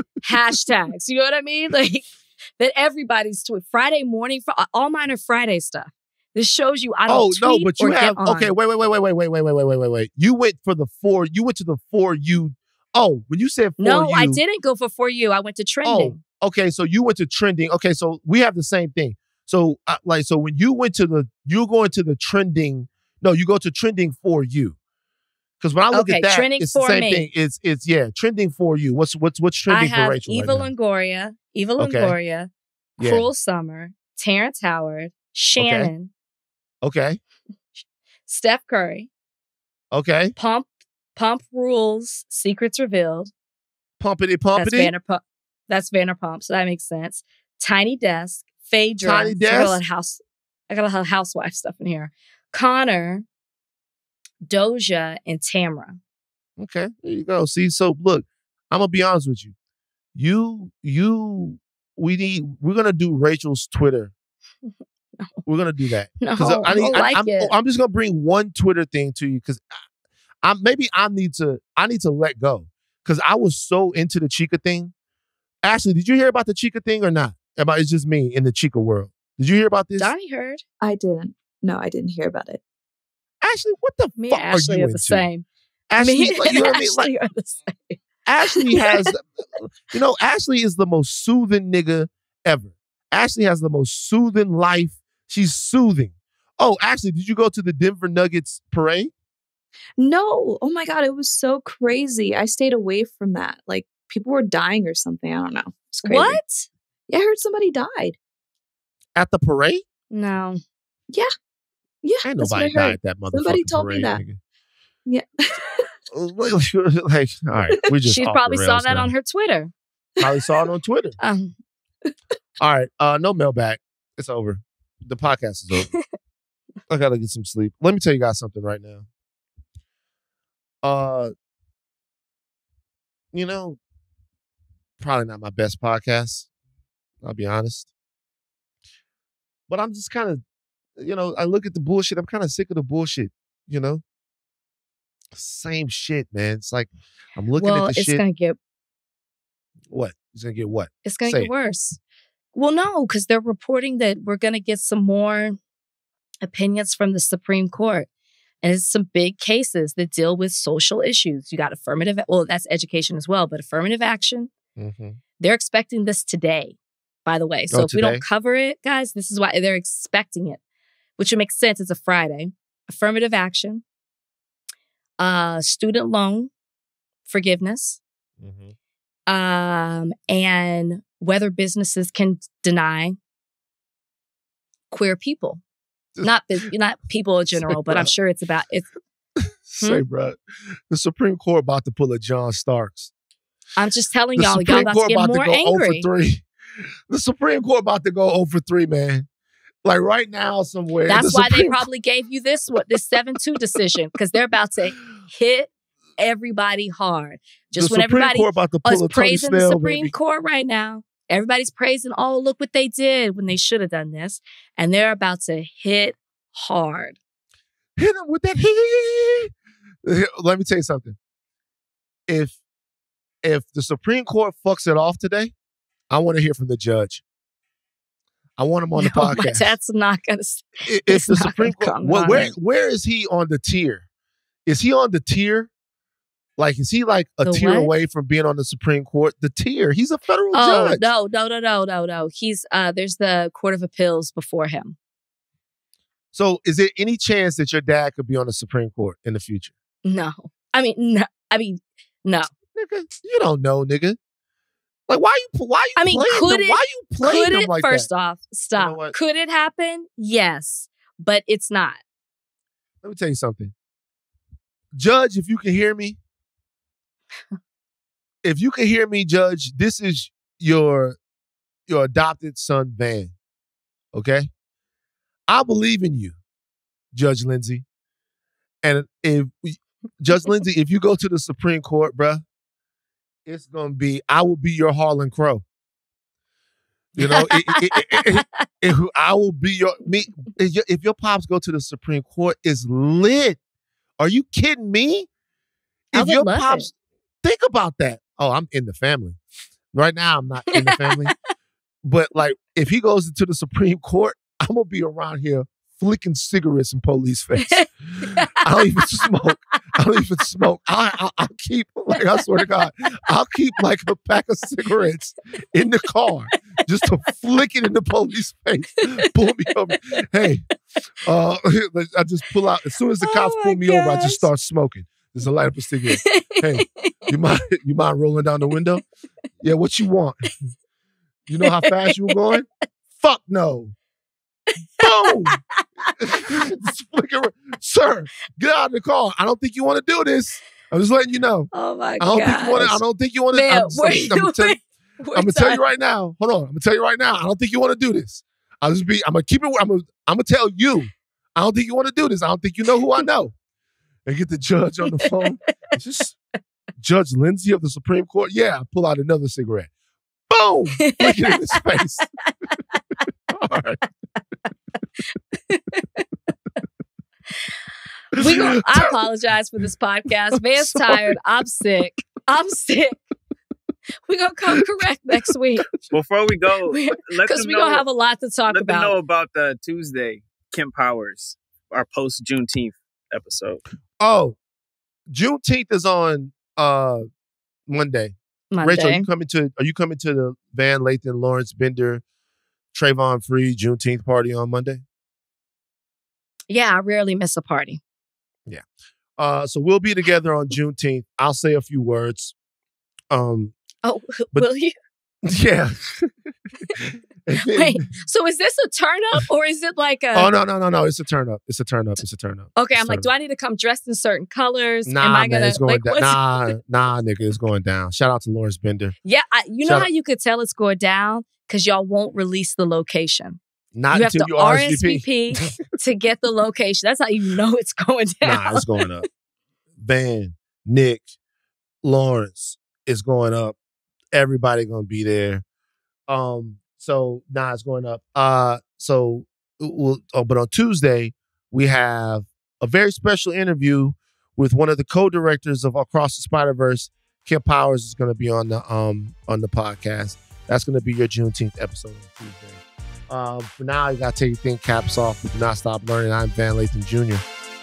hashtags. You know what I mean? Like that everybody's tweet. Friday morning, fr- all mine are Friday stuff. This shows you I don't Oh no, but you have okay. Wait, wait, wait, wait, wait, wait, wait, wait, wait, wait, wait, wait. You went for the four. You went to the four you. Oh, when you said for No, you, I didn't go for for you. I went to trending. Oh, okay, so you went to trending. Okay, so we have the same thing. So uh, like, so when you went to the, you're going to the trending. No, you go to trending for you. Because when I look Okay, at that, trending it's the for same me. thing. It's it's yeah, trending for you. What's what's what's I trending have for Rachel Eva right? Longoria, Eva Okay. Longoria, Yeah. Cruel Summer, Terrence Howard, Shannon, Okay, Steph Curry, okay, Pump, Pump Rules, Secrets Revealed. pumpity pumpity. That's. Vanderpump. That's Vanderpump, so that makes sense. Tiny Desk, Phaedra. Tiny So I got a lot of house. I got a lot of housewife stuff in here. Connor, Doja, and Tamra. Okay, there you go. See, so look, I'm gonna be honest with you. You, you, we need. We're gonna do Rachel's Twitter. We're gonna do that No, I I need. I, like am it. I'm just gonna bring one Twitter thing to you because I, I maybe I need to. I need to let go because I was so into the Chika thing. Ashleigh, did you hear about the Chika thing or not? About it's just me in the Chika world. Did you hear about this? Donnie heard. I didn't. No, I didn't hear about it. Ashleigh, what the Me fuck and Ashleigh are you are into? the same. Ashleigh, Me like, you know and what I mean? Like, are the same. Ashleigh has, you know, Ashleigh is the most soothing nigga ever. Ashleigh has the most soothing life. She's soothing. Oh, Ashleigh, did you go to the Denver Nuggets parade? No. Oh my god, it was so crazy. I stayed away from that. Like people were dying or something. I don't know. It's crazy. What? Yeah, I heard somebody died. At the parade? No. Yeah, Ain't nobody died at that motherfucking Somebody told me that. Yeah. like, all right, we just She probably saw that now. on her Twitter. Probably saw it on Twitter. Um, All right, uh, no mailbag. It's over. The podcast is over. I gotta get some sleep. Let me tell you guys something right now. Uh, you know, probably not my best podcast. I'll be honest, but I'm just kind of, you know, I look at the bullshit. I'm kind of sick of the bullshit. You know, same shit, man. It's like I'm looking well, at the it's shit. gonna get What? It's gonna get what? it's gonna Say get it. worse. Well, no, because they're reporting that we're gonna get some more opinions from the Supreme Court. And it's some big cases that deal with social issues. You got affirmative, well, that's education as well, but affirmative action. Mm-hmm. They're expecting this today, by the way. So Oh, if we don't cover it, guys, this is why they're expecting it, which would make sense. It's a Friday. Affirmative action, uh, student loan forgiveness, Mm-hmm. um, and whether businesses can deny queer people. Not bus- not people in general, but I'm sure it's about it's. Say, Hmm? bro, the Supreme Court about to pull a John Starks. I'm just telling The y'all, y'all Supreme about to Court get about to more go angry. 0 for 3. The Supreme Court about to go over 3, man. Like right now, somewhere. That's the why they probably gave you this what this seven two decision because they're about to hit everybody hard. Just the when Supreme everybody Court about to pull is a praising the Snell, Supreme baby. Court right now, everybody's praising. Oh, look what they did when they should have done this, and they're about to hit hard. hit them with that. Let me tell you something. If if the Supreme Court fucks it off today, I want to hear from the judge. I want him on the oh, No, podcast. that's not gonna. If it's the Supreme Court, come where, on where it. where is he on the tier? Is he on the tier? Like, is he like a The tier what? away from being on the Supreme Court? The tier. He's a federal Oh judge. no, no, no, no, no, no. He's uh. There's the Court of Appeals before him. So, is there any chance that your dad could be on the Supreme Court in the future? No, I mean no. I mean no. Nigga, you don't know, nigga. Like, why you why you I mean, could them? it- Why you playing Could them it? like first that? off, stop. what? Could it happen? Yes, but it's not. Let me tell you something. Judge, if you can hear me, if you can hear me, Judge, this is your your adopted son, Van. Okay? I believe in you, Judge Lindsay. And if Judge Lindsay, if you go to the Supreme Court, bruh, it's gonna be, I will be your Harlan Crow. You know, it- it- it- I will be your me. If your, if your pops go to the Supreme Court, is lit. Are you kidding me? I If your pops, think about that. Oh, I'm in the family. Right now, I'm not in the family. but like, if he goes into the Supreme Court, I'm gonna be around here flicking cigarettes in police face. I don't even smoke. I don't even smoke. I, I, I'll keep, like, I swear to God, I'll keep like a pack of cigarettes in the car just to flick it in the police face. Pull me over. Hey, uh, I just pull out. As soon as the cops Oh pull me over, I just start smoking. Just a light up a cigarette. Hey, you mind, you mind rolling down the window? Yeah, what you want? You know how fast you were going? Fuck no. Boom. Just flick it- Sir, get out of the car. I don't think you want to do this. I'm just letting you know. Oh my god. I don't god! think you want to. I don't think you want to. I'm, I'm, I'm gonna tell I'm gonna tell you right now. Hold on. I'm gonna tell you right now. I don't think you want to do this. I'll just be. I'm gonna keep it. I'm gonna. I'm gonna tell you. I don't think you want to do this. I don't think you know who I know. And get the judge on the phone. Is this Judge Lindsay of the Supreme Court? Yeah. I pull out another cigarette. Boom. Flick it in his face. All right. We go, I apologize for this podcast. Van's sorry. tired. I'm sick. I'm sick. We're gonna come correct next week Before we go, because we're gonna have a lot to talk let them know about. about the Tuesday Kemp Powers, our post Juneteenth episode. Oh, Juneteenth is on uh Monday. Monday. Rachel, are you coming to are you coming to the Van Lathan, Lawrence Bender, Trayvon Free Juneteenth party on Monday? yeah, I rarely miss a party. Yeah. Uh so we'll be together on Juneteenth. I'll say a few words. Um Oh, But- will you? yeah. Then- Wait, so is this a turn up or is it like a? oh no, no, no, no. It's a turn up. It's a turn up. It's a turn up. Okay, I'm like, turn do. I need to come dressed in certain colors? Nah, Am I man, gonna it's going like? down. Nah, nah, nigga, it's going down. Shout out to Lawrence Bender. Yeah, I, you know Shout how out- you could tell it's going down because y'all won't release the location. Not you have until to you RSVP. RSVP to get the location. That's how you know it's going down. Nah, it's going up. Van, Nick, Lawrence is going up. Everybody gonna be there. Um, so nah, it's going up. Uh, so we'll, oh, but on Tuesday we have a very special interview with one of the co-directors of Across the Spider Verse. Kemp Powers is gonna be on the um on the podcast. That's gonna be your Juneteenth episode on Tuesday. Um, for now, you gotta take your thing caps off. We do not stop learning. I'm Van Lathan Jr.